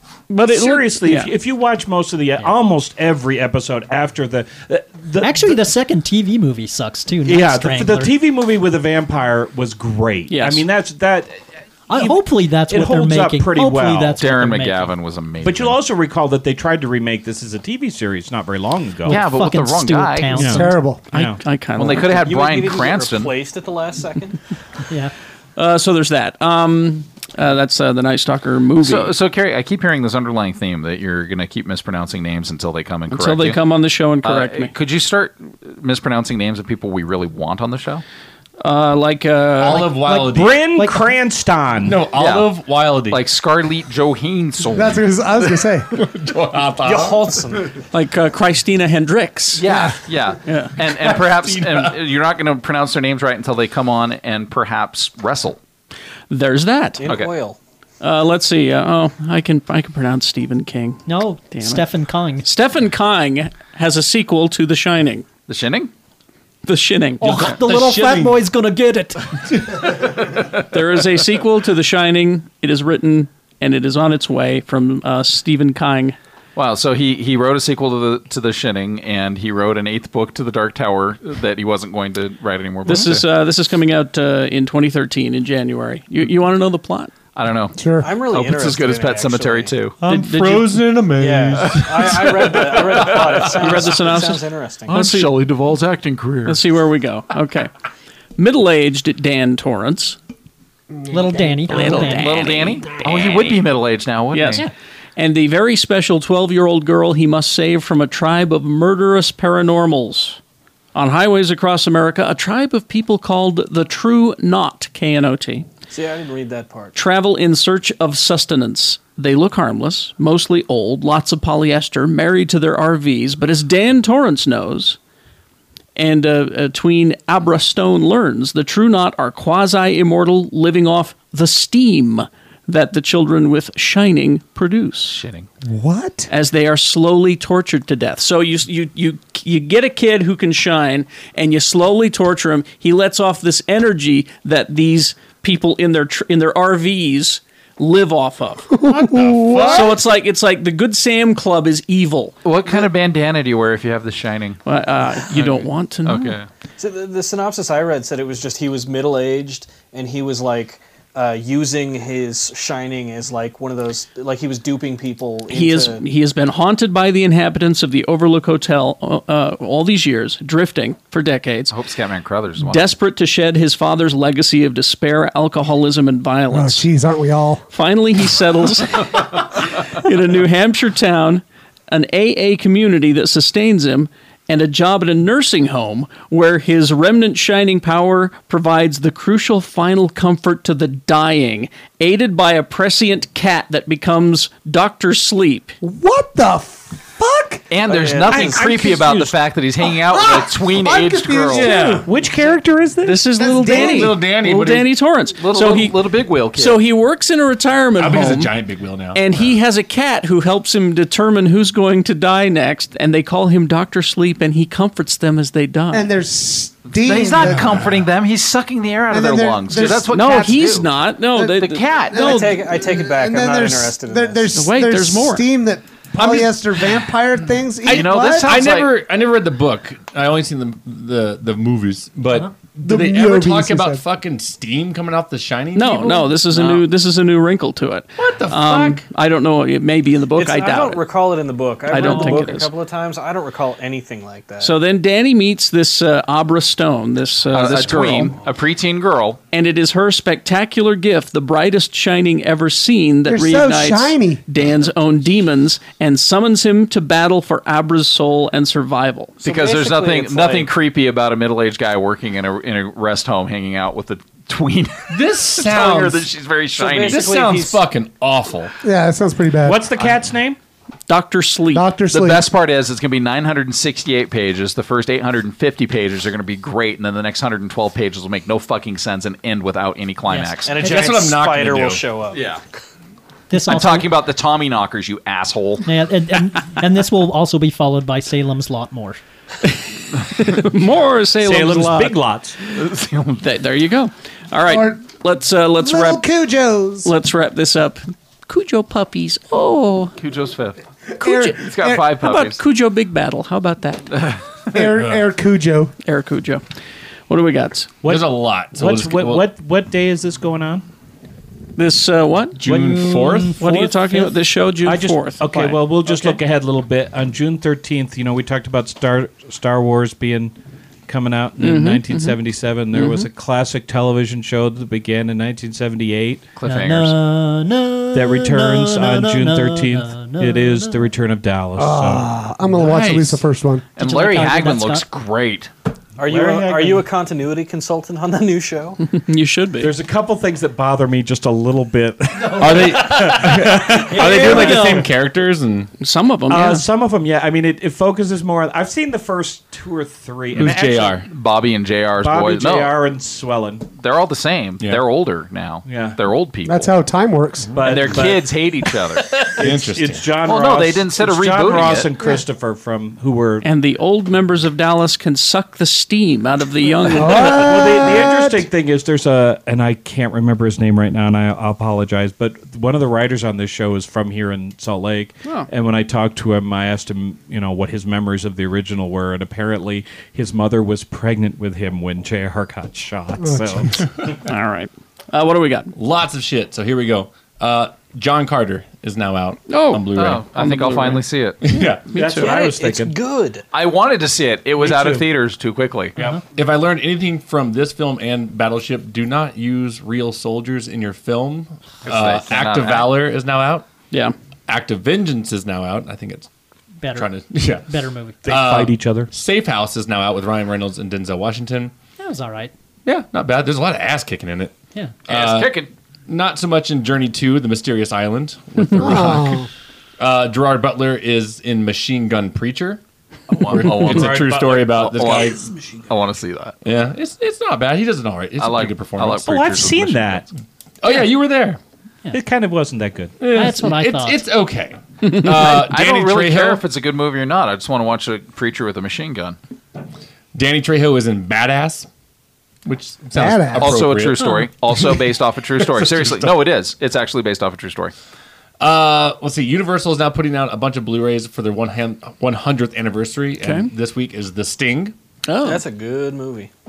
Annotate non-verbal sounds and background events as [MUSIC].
But it- seriously, if, yeah. if you watch most of the almost every episode after the, the, the Actually, the second TV movie sucks too. Night yeah, the, the Strangler. TV movie with the vampire was great. Yes. I mean that's that. I- hopefully that's it what they're holds up making. pretty hopefully well. that's what Darren they're making. McGavin was amazing. But you'll also recall that they tried to remake this as a TV series not very long ago. Yeah, but with the Fucking wrong Stuart guy. Townsend. Terrible. I- I kinda Well, they like could it. have had You- Brian you didn't get Cranston. Placed at the last second. [LAUGHS] yeah. Uh, so there's that. Um, uh, that's uh, the Night Stalker movie. So, so Carrie, I keep hearing this underlying theme that you're going to keep mispronouncing names until they come and correct Until they you. come on the show and Uh, correct me, Could you start mispronouncing names of people we really want on the show? uh, like uh, Olive like, Wilde. Bryn Cranston. No, Olive Wildy. Like Scarlett Johansson. That's what [LAUGHS] I was gonna say. Johansson. like uh, Christina Hendricks. Yeah, yeah, [LAUGHS] Yeah. and [LAUGHS] and perhaps and you're not going to pronounce their names right until they come on and perhaps wrestle. There's that. Okay. Uh, let's see. Uh, oh, I can I can pronounce Stephen King. No, Damn it. Stephen Kong. Stephen King has a sequel to The Shining. The Shining. The Shining. Oh, the little fat boy's gonna get [LAUGHS] it. there is a sequel to The Shining. It is written and it is on its way from uh, Stephen King. Wow, so he, he wrote a sequel to the to the Shining, and he wrote an eighth book to the Dark Tower that he wasn't going to write any more. This books is to. uh, this is coming out uh, in 2013 in January. You you want to know the plot? I don't know. Sure, I'm really. Hope it's as interested Oh, good as in Pet it, Cemetery too. I'm Did- did you- frozen in a maze. I, I read the I read the plot. It sounds, you read the synopsis. It sounds interesting. Shelley Duvall's acting career. Let's see where we go. Okay, middle-aged Dan Torrance. Little Danny. Little Danny. Little Danny. Oh, he would be middle aged now, wouldn't Yes. he? And the very special 12 year old girl he must save from a tribe of murderous paranormals. On highways across America, a tribe of people called the True Knot, K N O T, See, I didn't read that part. travel in search of sustenance. They look harmless, mostly old, lots of polyester, married to their RVs, but as Dan Torrance knows, and uh, uh, tween Abra Stone learns, the True Knot are quasi immortal, living off the steam that the children with Shining produce. Shining. What? As they are slowly tortured to death. So you you you you get a kid who can shine, and you slowly torture him. He lets off this energy that these people in their tr- in their RVs live off of. So it's like it's like the Good Sam Club is evil. What kind of bandana do you wear if you have The Shining? Well, uh, you don't want to know. Okay. So the, the synopsis I read said it was just he was middle aged and he was like uh, using his shining as like one of those like he was duping people. He is into- he has been haunted by the inhabitants of the Overlook Hotel uh, all these years, drifting for decades. I hope Scatman Crothers. watching. Desperate to shed his father's legacy of despair, alcoholism, and Oh, violence. jeez, aren't we all? Finally, he [LAUGHS] settles in a New Hampshire town, an AA community that sustains him, and a job at a nursing home where his remnant shining power provides the crucial final comfort to the dying, aided by a prescient cat that becomes Dr. Sleep. What the fuck? And Oh, there's nothing creepy about the fact that he's hanging out Ah! with a tween aged girl. Which character is this? This is little Danny. Little Danny, Little but he- Danny Torrance. Little- so little- he, little big wheel kid. So he works in a retirement I home. think it's a giant big wheel now. And he has a cat who helps him determine who's going to die next, and they call him Doctor Sleep, and he comforts them as they die. And there's Steve. He's uh, not comforting them. He's sucking the air out of And then their there- lungs. dude. there's- That's what No, cats he's do. not. No, the, they- the cat. I take it, I take it back. I'm then not there's- interested in there- this. There's, Wait, there's, there's more. steam that polyester vampire things. I, eat you know, this blood? I never, I never read the book. I only seen the the, the movies. But did The they ever movies, talk he about said. fucking steam coming off the shiny? no, people? no. This is a new. This is a new wrinkle to it. What the fuck? I don't know. It may be in the book. It's- I I doubt don't it. recall it in the book. I I, read don't the think book it a is. couple of times. I don't recall anything like that. So then Danny meets this uh, Abra Stone, this uh, A- this a tween, girl, a preteen girl. and it is her spectacular gift, the brightest shining ever seen, that They're so reignites shiny. Dan's own demons and summons him to battle for Abra's soul and survival. Because there's nothing nothing creepy about a middle aged guy working in a in a rest home hanging out with a tween. This [LAUGHS] telling her sounds. that she's very So shiny. this sounds fucking awful. Yeah, that sounds pretty bad. What's the cat's name? Doctor Sleep. Doctor The best part is it's going to be 968 pages. The first 850 pages are going to be great, and then the next 112 pages will make no fucking sense and end without any climax. And a giant spider will show up. Yeah. This I'm also- talking about the Tommy knockers, you asshole. Yeah, and, and, and this will also be followed by Salem's Lot more. More Salem's, Salem's Lot. Big Lots. [LAUGHS] Th- there you go. All right, let's uh, let's Little wrap Cujos. let's wrap this up. Cujo puppies. Oh, Cujo's fifth. Cujo. He's got five How about puppies. Cujo Big Battle? How about that? [LAUGHS] Air, Air Cujo. Air Cujo. What do we got? There's a lot. So What's, we'll just- what, we'll- what what day is this going on? This uh, what? June 4th? What are you talking about? This show June I just- 4th. Okay, Fine. well we'll just look ahead a little bit. On June 13th, you know, we talked about Star Star Wars being coming out in Mhm, mhm. 1977. There was Mhm. a classic television show that began in 1978. Cliffhangers. No, no, that returns no, on no, June no, 13th. it is the return of Dallas. Ah, I'm gonna watch at least the first one. And Larry Hagman looks great. Are you Larry a, are you a continuity consultant on the new [LAUGHS] show? [LAUGHS] [LAUGHS] you should be. There's a couple things that bother me just a little [LAUGHS] bit. are they? are they doing like the same characters and some of them? Uh, some of them, yeah. I mean, it, it focuses more. on... I've seen the first two or three. and Who's actually, JR? Bobby and JR's Bobby, boys. JR, No, and Swellen. they're all the same. They're older now. Yeah. They're old people. That's how time works. and their but- kids hate each other. [LAUGHS] It's, it's John Well, Ross. no, they didn't set a it's John rebooting Ross it. and Christopher from who [LAUGHS] were. and the old members of Dallas can suck the steam out of [LAUGHS] the young. well, the, the interesting thing is there's a, and I can't remember his name right now, and I apologize, but one of the writers on this show is from here in Salt Lake. Oh. And when I talked to him, I asked him, you know, what his memories of the original were, and apparently his mother was pregnant with him when J.R. got shot. Oh, so, [LAUGHS] all right, uh, what do we got? Lots of shit. So here we go. Uh, John Carter is now out Oh. on Blu-ray. Oh, I think I'll finally see it. [LAUGHS] yeah, Me That's too. what I was thinking. It's good. I wanted to see it. It was Me out of too. theaters too quickly. Uh-huh. If I learned anything from this film and Battleship, do not use real soldiers in your film. 'Cause Uh, they cannot Act of act. Valor is now out. Yeah. Act of Vengeance is now out. I think it's Better. Trying to yeah. Better movie. Uh, They fight each other. Safe House is now out with Ryan Reynolds and Denzel Washington. That was all right. Yeah, not bad. There's a lot of ass kicking in it. Yeah. Uh, [LAUGHS] Not so much in Journey Two, The Mysterious Island with The Oh. Rock. Uh, Gerard Butler is in Machine Gun Preacher. it's a true story about this guy. I want to see that. Yeah, it's it's not bad. He does an all right. It's I a like- pretty good I performance. like oh, I've seen that. Oh yeah, you were there. It kind of wasn't that good. That's what I it's, thought. It's [LAUGHS] okay. Uh, [LAUGHS] I- I Danny don't really Trejo. care if it's a good movie or not. I just want to watch a preacher with a machine gun. Danny Trejo is in Badass, which sounds appropriate. Also a true story. [LAUGHS] Also based off a true story. It's a true Seriously, story. no, it is. It's actually based off a true story. Uh, let's see. Universal is now putting out a bunch of Blu-rays for their one hand- 100th anniversary, and Okay. this week is The Sting. Oh, that's a good movie.